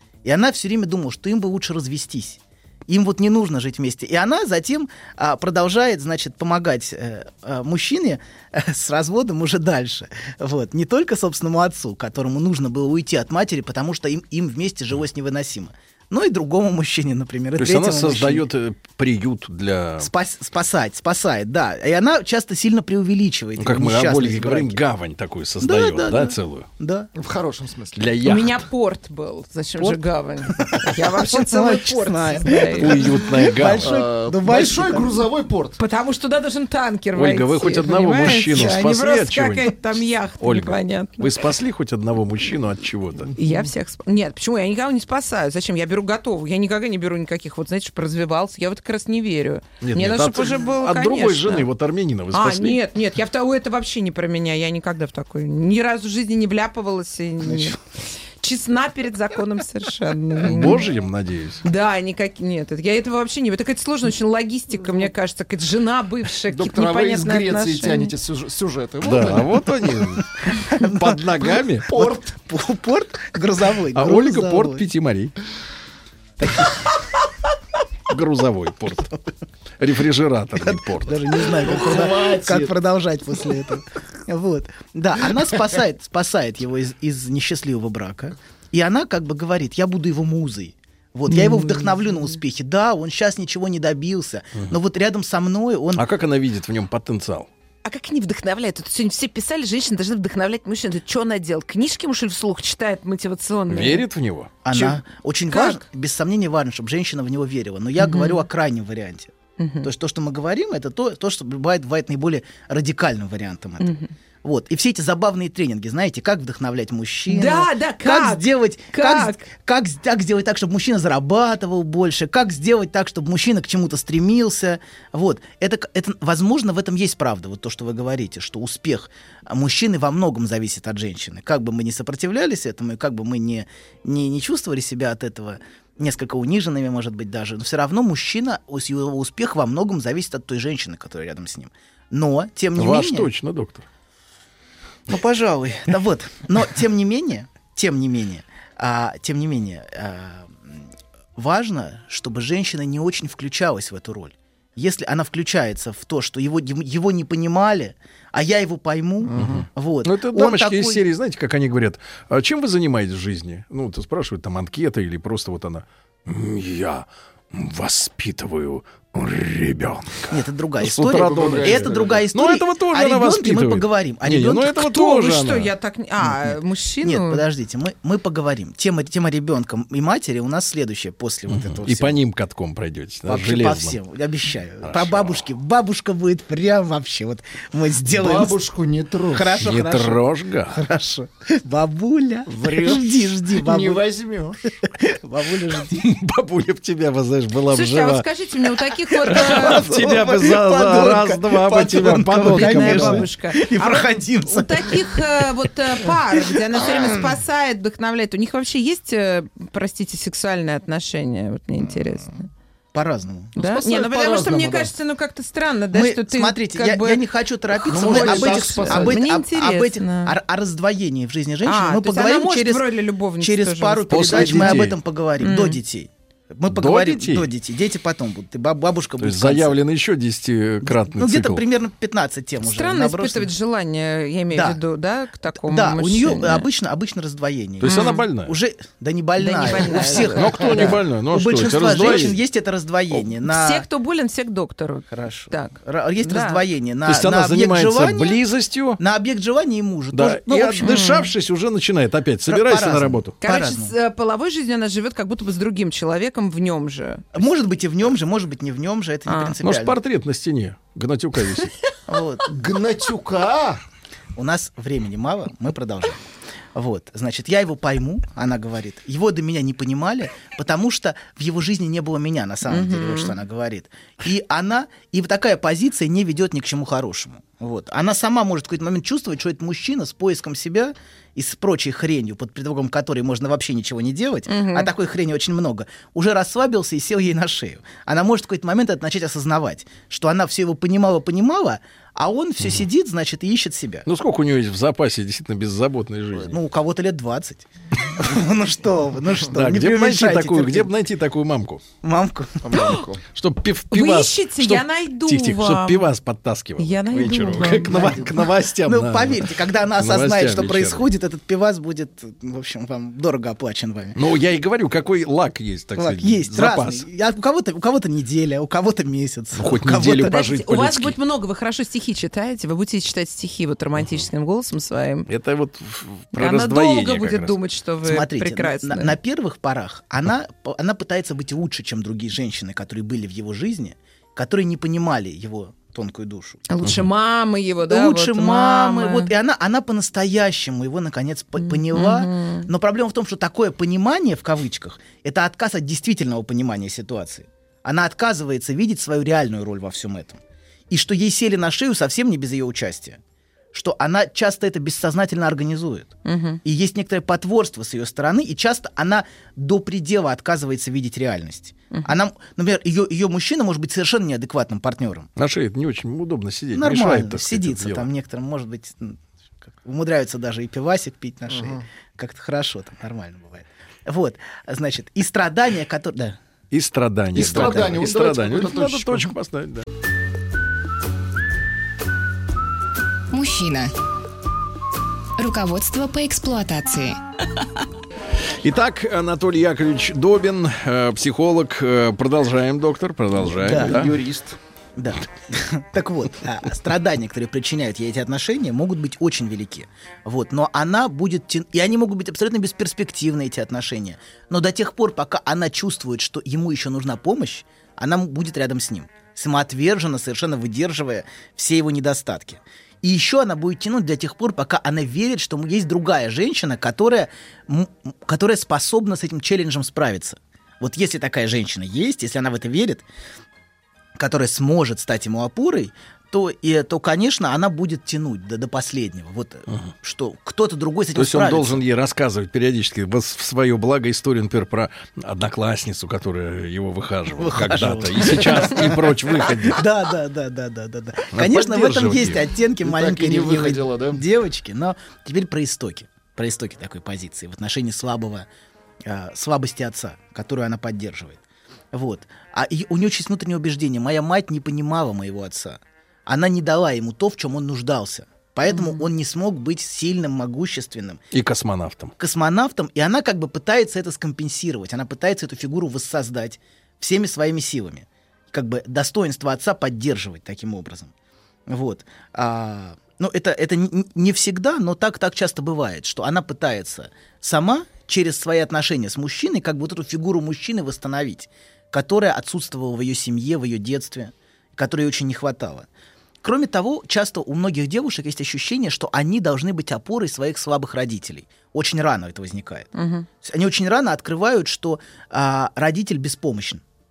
И она все время думала, что им бы лучше развестись. Им вот не нужно жить вместе. И она затем а, продолжает, значит, помогать э, э, мужчине э, с разводом уже дальше. Вот. Не только собственному отцу, которому нужно было уйти от матери, потому что им, им вместе жилось невыносимо. Но и другому мужчине, например. и То есть она третьему мужчине. создает э, приют для... Спас- спасать, спасает, да. И она часто сильно преувеличивает. Ну, как его мы о несчастность Ольге в говорим, браке. гавань такую создает, да, Да, да, да. целую? Да. В хорошем смысле. Для У яхт. меня порт был. Зачем Порт? же гавань? Я вообще Вот целый значит, порт знаю. создаю. Уютная гавань. Большой, Э, да, большой большой там. грузовой порт. Потому что туда должен танкер Ольга, войти, вы хоть одного понимаете? мужчину А не спасли просто от чего-нибудь? какая-то там яхта Ольга, непонятная. вы спасли хоть одного мужчину от чего-то? Я всех спа- Нет, почему? Я никого не спасаю. Зачем? Я беру готовую. Я никогда не беру никаких. Вот, знаете, чтоб развивался. Я вот как раз не верю. Мне надо, от, чтобы ну уже было, от другой конечно. жены, вот армянина вы А, спасли. нет, нет, я в того, это вообще не про меня. Я никогда в такой ни разу в жизни не вляпывалась. И не- Честна перед законом совершенно. Божьим, надеюсь. Да, никак нет. это- Я этого вообще не... Это какая-то сложная очень логистика, мне кажется. Какая-то жена бывшая, какие-то Доктор, а вы из непонятные Греции отношения. тянете сюж- сюжеты. Вот Да, а они. вот они под ногами. Порт. П- Порт грузовой. А грузовой. Ольга порт Пяти морей. Грузовой порт. Рефрижератор, не порт. Даже не знаю, как, прода- хватит. как продолжать после этого. Вот. Да, она спасает, спасает его из, из несчастливого брака. И она как бы говорит, я буду его музой. Вот, я его вдохновлю на успехи. Да, он сейчас ничего не добился, но вот рядом со мной он... А как она видит в нем потенциал? А как они вдохновляют? Тут сегодня все писали, женщины должны вдохновлять мужчин. Ты что она делает? Книжки, муж, или вслух читает мотивационные? Верит в него? Она Чё? очень Как? важно, без сомнения важно, чтобы женщина в него верила. Но я говорю о крайнем варианте. То есть то, что мы говорим, это то, то что бывает, бывает наиболее радикальным вариантом этого. Вот. И все эти забавные тренинги, знаете, как вдохновлять мужчин. Да, да, как? сделать, как? с- Как? как с- как сделать так, чтобы мужчина зарабатывал больше, как сделать так, чтобы мужчина к чему-то стремился. Вот. Это, к- это, возможно, в этом есть правда, вот то, что вы говорите, что успех а, мужчины во многом зависит от женщины. Как бы мы не сопротивлялись этому, и как бы мы не, не, не чувствовали себя от этого несколько униженными, может быть, даже, но все равно мужчина, ус- его успех во многом зависит от той женщины, которая рядом с ним. Но, тем не Ваш менее... точно, доктор. Ну, пожалуй. Да вот. Но тем не менее, тем не менее, а, тем не менее, а, м, важно, чтобы женщина не очень включалась в эту роль. Если она включается в то, что его, ем- его не понимали, а я его пойму, вот. Ну, это он дамочки из такой- серии, знаете, как они говорят, «А чем вы занимаетесь в жизни? Ну, ты спрашивают, там, анкета или просто вот она. «М, Я воспитываю ребенка. Нет, это другая С история. утра добрая Это история. другая история. Ну, этого тоже О она ребенке мы воспитывает. поговорим. О Не, ну, ребенке этого кто тоже Вы Боже, что, она. я так... не- А, мужчину? Нет, подождите, мы, мы поговорим. Тема, тема ребенка и матери у нас следующая после вот этого И всего. по ним катком пройдете. да, Вообще по железным. всем, обещаю. По бабушке. Бабушка будет прям вообще. Вот мы сделаем. Бабушку не трожь. Хорошо, Не хорошо. трожь, га. Хорошо. Бабуля. Врешь. Жди, жди, Не бабуля. возьмешь. Бабуля, жди. Бабуля в тебя, бы, знаешь, была бы Слушайте, а вот жива. скажите мне, у таких вот... э, В тебя бы за- за Подонка, раз-два бы тебя подонка, подонка бедная конечно. бы. бабушка. И А вот У проходимся. таких э, вот э, пар, где она все время спасает, вдохновляет, у них вообще есть, э, простите, сексуальные отношения? Вот мне интересно. По-разному. Да? спасают Не, ну потому что по-разному, мне да. кажется, ну как-то странно, да, Мы- что ты смотрите, как я, бы- я не хочу торопиться. Ну, Мы можешь об так этих, спасать. об, Мне этих- об- об этих- интересно. о, о раздвоении в жизни женщины А, мы то есть поговорим она может через, в роли любовницы через тоже пару выступать. После передач. Мы об детей. этом поговорим. До детей. Мы До поговорим детей? до детей. Дети потом будут. И баб- бабушка То будет. есть в конце. заявлен еще десятикратный Ну, где-то цикл. примерно 15 тем уже. Странно набросано. испытывать желание, я имею Да. в виду, да, к такому Да, у мужчине. нее обычно, обычно раздвоение. То есть она больная? Уже, да не больная. Да не больная, У всех. Ну, кто не больной? Ну, а у что, это большинства женщин раздвоение. есть это раздвоение. На... Все, кто болен, все к доктору. Хорошо. Так. Ра- Есть Да. раздвоение на, То есть на она объект занимается желания, близостью, на объект желания и мужа. да, Тоже- ну, и в общем, отдышавшись уже начинает опять, собирайся на по-разному. работу. Короче, По-разному. с э, половой жизнью она живет как будто бы с другим человеком в нем же. Может быть и в нем же, может быть не в нем же, это А, не Может, принципиально. портрет на стене Гнатюка висит. Вот. Гнатюка. У нас времени мало, мы продолжаем. Вот, значит, я его пойму, она говорит. Его до меня не понимали, потому что в его жизни не было меня, на самом деле, вот что она говорит. И она, и вот такая позиция не ведет ни к чему хорошему. Вот. Она сама может в какой-то момент чувствовать, что это мужчина с поиском себя и с прочей хренью, под предлогом которой можно вообще ничего не делать, а такой хрени очень много, уже расслабился и сел ей на шею. Она может в какой-то момент это начать осознавать, что она все его понимала-понимала, а он все сидит, значит, и ищет себя. Ну, сколько у нее есть в запасе действительно беззаботной жизни? Ну, у кого-то лет 20. Ну что вы, ну что, да, вы, не где бы найти превышайте такую, терпение. где бы найти такую мамку? Мамку. Ну, Чтоб пив, пивас, ищете, чтоб- я найду Тихо, тихо, вам. чтоб пивас подтаскивал Я к найду вечеру, вам. к, ново- к новостям. Ну, да. поверьте, когда она К новостям осознает, что вечерним. происходит, этот пивас будет, в общем, вам дорого оплачен вами. Ну, я и говорю, какой лак есть, так Ладно, сказать, Есть запас. разные. Я- У кого-то, у кого-то неделя, у кого-то месяц. Ну, хоть у кого-то- неделю пожить. Подождите, у вас по-людски. будет много, вы хорошо стихи читаете, вы будете читать стихи вот романтическим голосом своим. Это вот в- в- про Она раздвоение долго как будет раз. думать, что вы Смотрите, прекрасны. на, на первых порах она, п- она пытается быть лучше, чем другие женщины, которые были в его жизни, которые не понимали его тонкую душу. Лучше мамы его, да? лучше вот мамы. Вот, и она, она по-настоящему его, наконец, по- поняла. Но проблема в том, что такое понимание, в кавычках, это отказ от действительного понимания ситуации. Она отказывается видеть свою реальную роль во всем этом. И что ей сели на шею совсем не без ее участия. Что она часто это бессознательно организует. И есть некоторое потворство с ее стороны, и часто она до предела отказывается видеть реальность. Она, например, ее, ее мужчина может быть совершенно неадекватным партнером. На шее это не очень удобно сидеть. Нормально, мешает, так сказать, сидится это дело. там некоторым, может быть, м, как- умудряются даже и пивасик пить на шее. Как-то хорошо там, нормально бывает. Вот, значит, и страдания, которые... Да. И страдания. И страдания. Да, Вот И страдания. давайте Вот какую-то Надо точечку. точку поставить, да. Мужчина. Руководство по эксплуатации. Итак, Анатолий Яковлевич Добин, э, психолог. Э, продолжаем, доктор, Да. продолжаем. да? Юрист. Да. Так вот, а, страдания, которые причиняют ей эти отношения, могут быть очень велики. Вот, но она будет... тя- И они могут быть абсолютно бесперспективны, эти отношения. Но до тех пор, пока она чувствует, что ему еще нужна помощь, она м- будет рядом с ним. Самоотверженно, совершенно выдерживая все его недостатки. И еще она будет тянуть до тех пор, пока она верит, что м- есть другая женщина, которая, м- м- которая способна с этим челленджем справиться. Вот если такая женщина есть, если она в это верит, которая сможет стать ему опорой, то, и, то конечно, она будет тянуть до, до последнего. Вот э, что кто-то другой с этим То есть он справится. должен ей рассказывать периодически в в свое благо историю, например, про одноклассницу, которая его выхаживала, Выхаживала. когда-то. И сейчас, и прочь выходит. Да, да, да, да, да, да, да. Конечно, в этом поддерживать есть ее. оттенки И так маленькой и не ревнивой выходила, да? девочки, но теперь про истоки. Про истоки такой позиции в отношении слабого, а, слабости отца, которую она поддерживает. Вот. А и у нее очень внутреннее убеждение. Моя мать не понимала моего отца. Она не дала ему то, в чем он нуждался. Поэтому он не смог быть сильным, могущественным. И космонавтом. космонавтом, и она как бы пытается это скомпенсировать. Она пытается эту фигуру воссоздать всеми своими силами. как бы достоинство отца поддерживать таким образом. Вот. А, ну, это, это не, не всегда, но так, так часто бывает, что она пытается сама через свои отношения с мужчиной как бы вот эту фигуру мужчины восстановить, которая отсутствовала в ее семье, в ее детстве, которой ей очень не хватало. Кроме того, часто у многих девушек есть ощущение, что они должны быть опорой своих слабых родителей. Очень рано это возникает. Мгм. То есть они очень рано открывают, что а, родитель беспомощен.